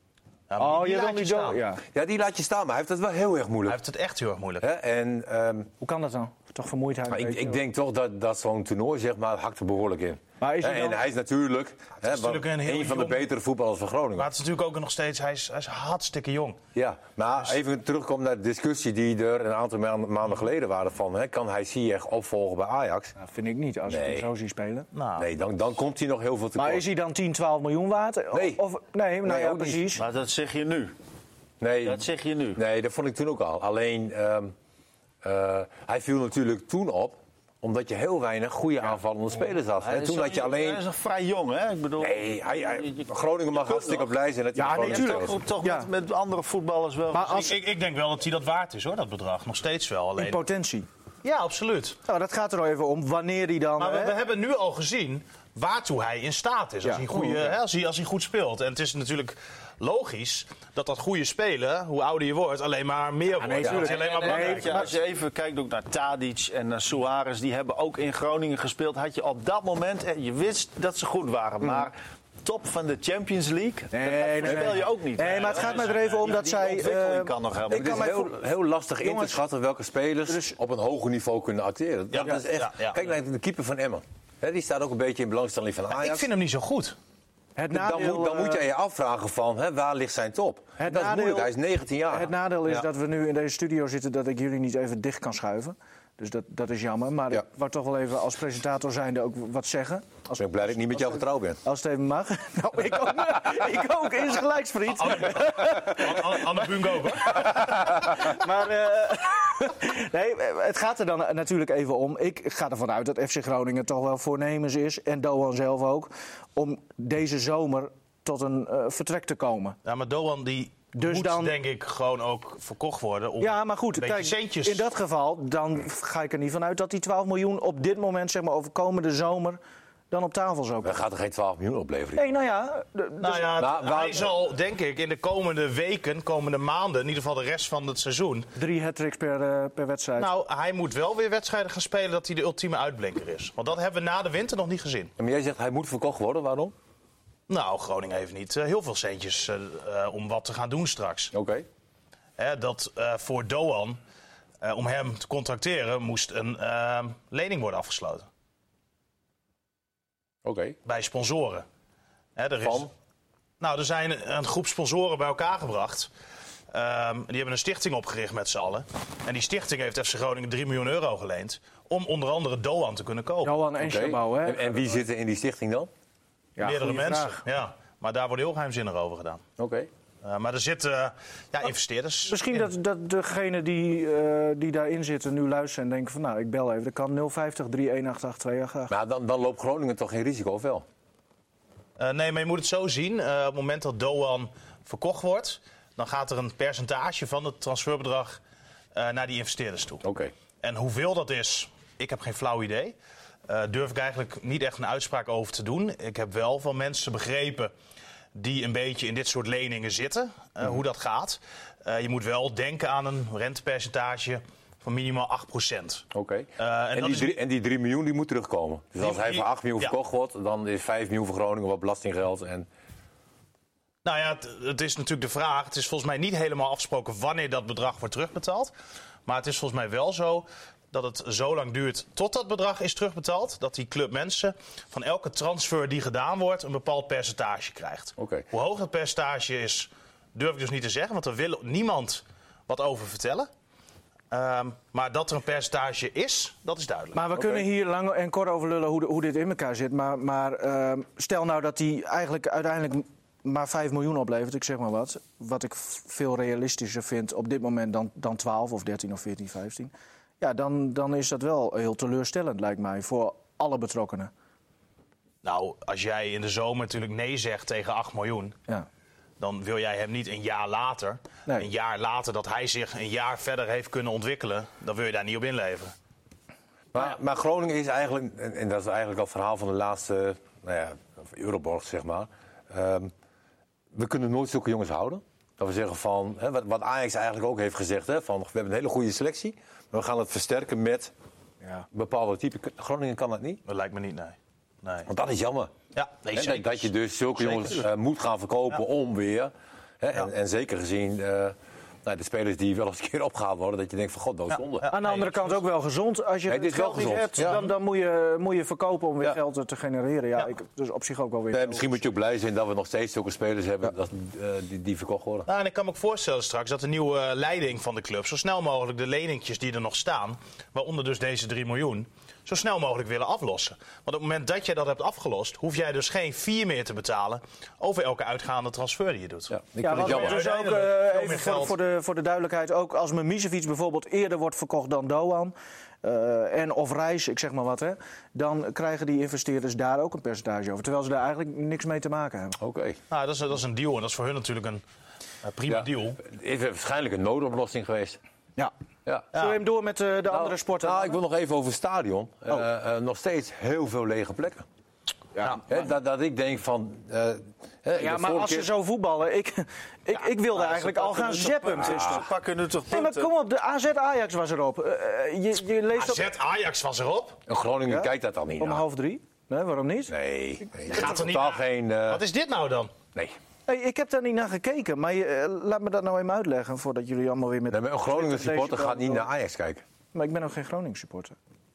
Ja, maar oh, die je laat wil niet staan. zo. Ja. Ja, die laat je staan, maar hij heeft het wel heel erg Hij moeilijk. heeft het echt heel erg moeilijk. Hè, en ehm, Hoe kan dat dan? toch vermoeidheid. Maar ik, weet je ik wel. denk toch dat, dat zo'n toernooi zeg maar, hakt er behoorlijk in. Maar is het en dan- hij is natuurlijk, hè, wat- natuurlijk een heel van de jong- betere voetballers van Groningen. Maar het is natuurlijk ook nog steeds, hij is, hij is hartstikke jong. Ja, Dus- maar even terugkomen naar de discussie die er een aantal ma- maanden geleden waren van... Hè, kan hij Ziyech opvolgen bij Ajax? Nou, vind ik niet, als ik Nee. hem zo zie spelen. Ah. Nou, Nee, dan, dan komt hij nog heel veel tekort. Maar is hij dan 10, 12 miljoen waard? O- Nee. Of, nee, nou Nee, ja, ook niet. precies. Maar dat zeg je nu. nee, Dat zeg je nu. nee, dat vond ik toen ook al. Alleen, ehm, eh, hij viel natuurlijk toen op omdat je heel weinig goede aanvallende spelers had. Hij En is toen zo- had je alleen... Hij is nog vrij jong, hè? Ik bedoel... Nee, hij, hij- Je- je- Groningen mag hartstikke blij zijn dat hij Ja, Groningen natuurlijk. speelt. Ook toch Ja. met, met andere voetballers wel. Maar als, ik, ik, ik denk wel dat hij dat waard is hoor, dat bedrag. Nog steeds wel. in Alleen. potentie. Ja, absoluut. Nou, dat gaat er nou even om wanneer hij dan... Maar we, hè? we hebben nu al gezien waartoe hij in staat is. Als, Ja. hij goede, Oh, ja. hè, als, hij, als hij goed speelt. En het is natuurlijk logisch dat dat goede spelen, hoe ouder je wordt, alleen maar meer wordt. nee, Dat is tuurlijk. alleen maar Nee, nee, belangrijk. Kijk, als je even kijkt ook naar Tadic en naar Suarez, die hebben ook in Groningen gespeeld. Had je op dat moment, eh, je wist dat ze goed waren, maar top van de Champions League, Mm. nee, dat speel je nee. ook niet. Nee, maar het gaat mij er even om Die- dat die zij, ontwikkeling eh, kan nog helemaal. Het niet. is mij heel, heel lastig in Jongens, dus- te schatten welke spelers op een hoger niveau kunnen acteren. Dat Ja, is echt, ja, ja. Kijk naar de keeper van Emmen. Hè, die staat ook een beetje in belangstelling van Ajax. Ik vind hem niet zo goed. het dan, moet, dan eh, moet je je afvragen van, hè, waar ligt zijn top? dat nadeel- is moeilijk, hij is 19 jaar. eh, Het nadeel is dat we nu in deze studio zitten dat ik jullie niet even dicht kan schuiven. Dus dat, dat is jammer. Maar Ja. ik wou toch wel even als presentator zijnde ook wat zeggen. Dus Ik ben blij dat ik niet met jou getrouwd ben. Als het even mag. Nou, ik ook. ik ook. Is gelijks, vriend. Oh, An- An- Anne Bunk ook hoor. Maar eh, nee, het gaat er dan natuurlijk even om. Ik ga ervan uit dat FC Groningen toch wel voornemens is, en Doan zelf ook, om deze zomer tot een eh, vertrek te komen. Ja, maar Doan die Dus moet dan- denk ik gewoon ook verkocht worden. Om Ja, maar goed, een beetje kijk, centjes. in dat geval dan ga ik er niet van uit dat die 12 miljoen op dit moment, zeg maar over komende zomer, dan op tafel zou Dat komen. gaat er geen 12 miljoen opleveren. Nee, nou ja, d- Nou ja, het- Nou, waar- hij zal denk ik in de komende weken, komende maanden, in ieder geval de rest van het seizoen. drie hat-tricks per, eh, per wedstrijd. Nou, hij moet wel weer wedstrijden gaan spelen dat hij de ultieme uitblinker is. Want dat hebben we na de winter nog niet gezien. Maar jij zegt, hij moet verkocht worden, waarom? Nou, Groningen heeft niet eh, heel veel centjes eh, eh, om wat te gaan doen straks. Oké. Hè, dat eh, voor Doan, eh, om hem te contracteren, moest een eh, lening worden afgesloten Oké. bij sponsoren. Hè, er is- Van? Nou, er zijn een groep sponsoren bij elkaar gebracht. Ehm, die hebben een stichting opgericht met z'n allen. En die stichting heeft FC Groningen 3 miljoen euro geleend. Om onder andere Doan te kunnen kopen. Doan en Oké. Chabot, hè? En, en wie zit er in die stichting dan? Ja, Meerdere goeie mensen. vraag. Ja. Maar daar wordt heel geheimzinnig over gedaan. Oké. Eh, maar er zitten eh, ja, investeerders. Misschien dat, dat degenen die, eh, die daarin zitten nu luisteren en denken van... nou, ik bel even, dat kan 050 3188288. Maar dan, dan loopt Groningen toch geen risico, of wel? Eh, nee, maar je moet het zo zien. Eh, op het moment dat Doan verkocht wordt, dan gaat er een percentage van het transferbedrag eh, naar die investeerders toe. Oké. En hoeveel dat is, ik heb geen flauw idee. Eh durf ik eigenlijk niet echt een uitspraak over te doen. Ik heb wel van mensen begrepen die een beetje in dit soort leningen zitten, eh, hoe dat gaat. Eh, je moet wel denken aan een rentepercentage van minimaal 8%. Oké. Eh, en en, dat die is- drie- en die 3 miljoen die moet terugkomen. Dus als hij die- voor 8 miljoen ja. verkocht wordt, dan is 5 miljoen voor Groningen wat belastinggeld. En, Nou ja, het, het is natuurlijk de vraag. Het is volgens mij niet helemaal afgesproken wanneer dat bedrag wordt terugbetaald. Maar het is volgens mij wel zo dat het zo lang duurt tot dat bedrag is terugbetaald. Dat die club mensen van elke transfer die gedaan wordt een bepaald percentage krijgt. Oké. Hoe hoog dat percentage is, durf ik dus niet te zeggen. Want er wil niemand wat over vertellen. Ehm, maar dat er een percentage is, dat is duidelijk. Maar we kunnen hier lang en kort over lullen hoe, de- hoe dit in elkaar zit. Maar, maar ehm, stel nou dat die eigenlijk uiteindelijk maar 5 miljoen oplevert, ik zeg maar wat. Wat ik v- veel realistischer vind op dit moment dan, dan 12 of 13 of 14, 15. Ja, dan, dan is dat wel heel teleurstellend, lijkt mij, voor alle betrokkenen. Nou, als jij in de zomer natuurlijk nee zegt tegen 8 miljoen... Ja. dan wil jij hem niet een jaar later. Nee. Een jaar later dat hij zich een jaar verder heeft kunnen ontwikkelen, dan wil je daar niet op inleveren. maar, maar Groningen is eigenlijk, en, en dat is eigenlijk al het verhaal van de laatste nou ja, of Euroborg, zeg maar. Ehm, we kunnen nooit zulke jongens houden. Dat we zeggen van, hè, wat, wat Ajax eigenlijk ook heeft gezegd, hè, van we hebben een hele goede selectie. Maar we gaan het versterken met bepaalde typen. Groningen kan dat niet. Dat lijkt me niet, nee. nee. Want dat is jammer. Ja, nee, Hè, zeker. dat, dat je dus zulke Zeker. jongens eh, moet gaan verkopen om weer. Hè, en, en zeker gezien eh, nou, de spelers die wel eens een keer opgehaald worden, dat je denkt van god, dat is zonde. Aan de andere kant ook wel gezond. Als je Nee, dit het is wel geld niet gezond, hebt, ja. dan, dan moet, je, moet je verkopen om weer Ja. geld te genereren. Ja, Ik, dus op zich ook wel weer. Nee, Eh, misschien moet je ook blij zijn dat we nog steeds zulke spelers hebben dat, eh, die, die verkocht worden. Nou, en ik kan me ook voorstellen straks dat de nieuwe eh, leiding van de club zo snel mogelijk de leningjes die er nog staan, waaronder dus deze 3 miljoen, zo snel mogelijk willen aflossen. Want op het moment dat jij dat hebt afgelost, hoef jij dus geen 4 meer te betalen over elke uitgaande transfer die je doet. Ja, ik Ja, vind het want jammer. dus ook Uiteindelijk eh, veel meer even voor, geld. voor, de, voor de duidelijkheid, ook als Mimicevic bijvoorbeeld eerder wordt verkocht dan Doan eh, en of Reis, ik zeg maar wat, hè, dan krijgen die investeerders daar ook een percentage over, terwijl ze daar eigenlijk niks mee te maken hebben. Oké. Nou, dat is, dat is een deal en dat is voor hun natuurlijk een eh, prima Ja. deal. Het is waarschijnlijk een noodoplossing geweest. Ja. Ja. Zullen we hem door met eh, de Nou, andere sporten? Nou, ik wil nog even over het stadion. Eh, eh, nog steeds heel veel lege plekken. Ja. Hè, dat, dat ik denk van. eh, hè, de ja, maar vorige als ze keer- zo voetballen, ik, ik, ik wilde eigenlijk al gaan Ah. zappen. Ze pakken nu toch Nee, maar punten. kom op, de AZ Ajax was erop. Eh, eh, je, je leest op AZ Ajax was erop. Een Groningen kijkt dat dan niet. om naar. half drie. Nee, waarom niet? Nee, nee. Gaat er niet totaal naar. geen. eh, Wat is dit nou dan? nee. Hey, ik heb daar niet naar gekeken, maar je, eh, laat me dat nou even uitleggen voordat jullie allemaal weer met. Nee, maar een Groningen Deze supporter kant gaat niet wel. naar Ajax kijken. Maar ik ben ook geen Groningen supporter.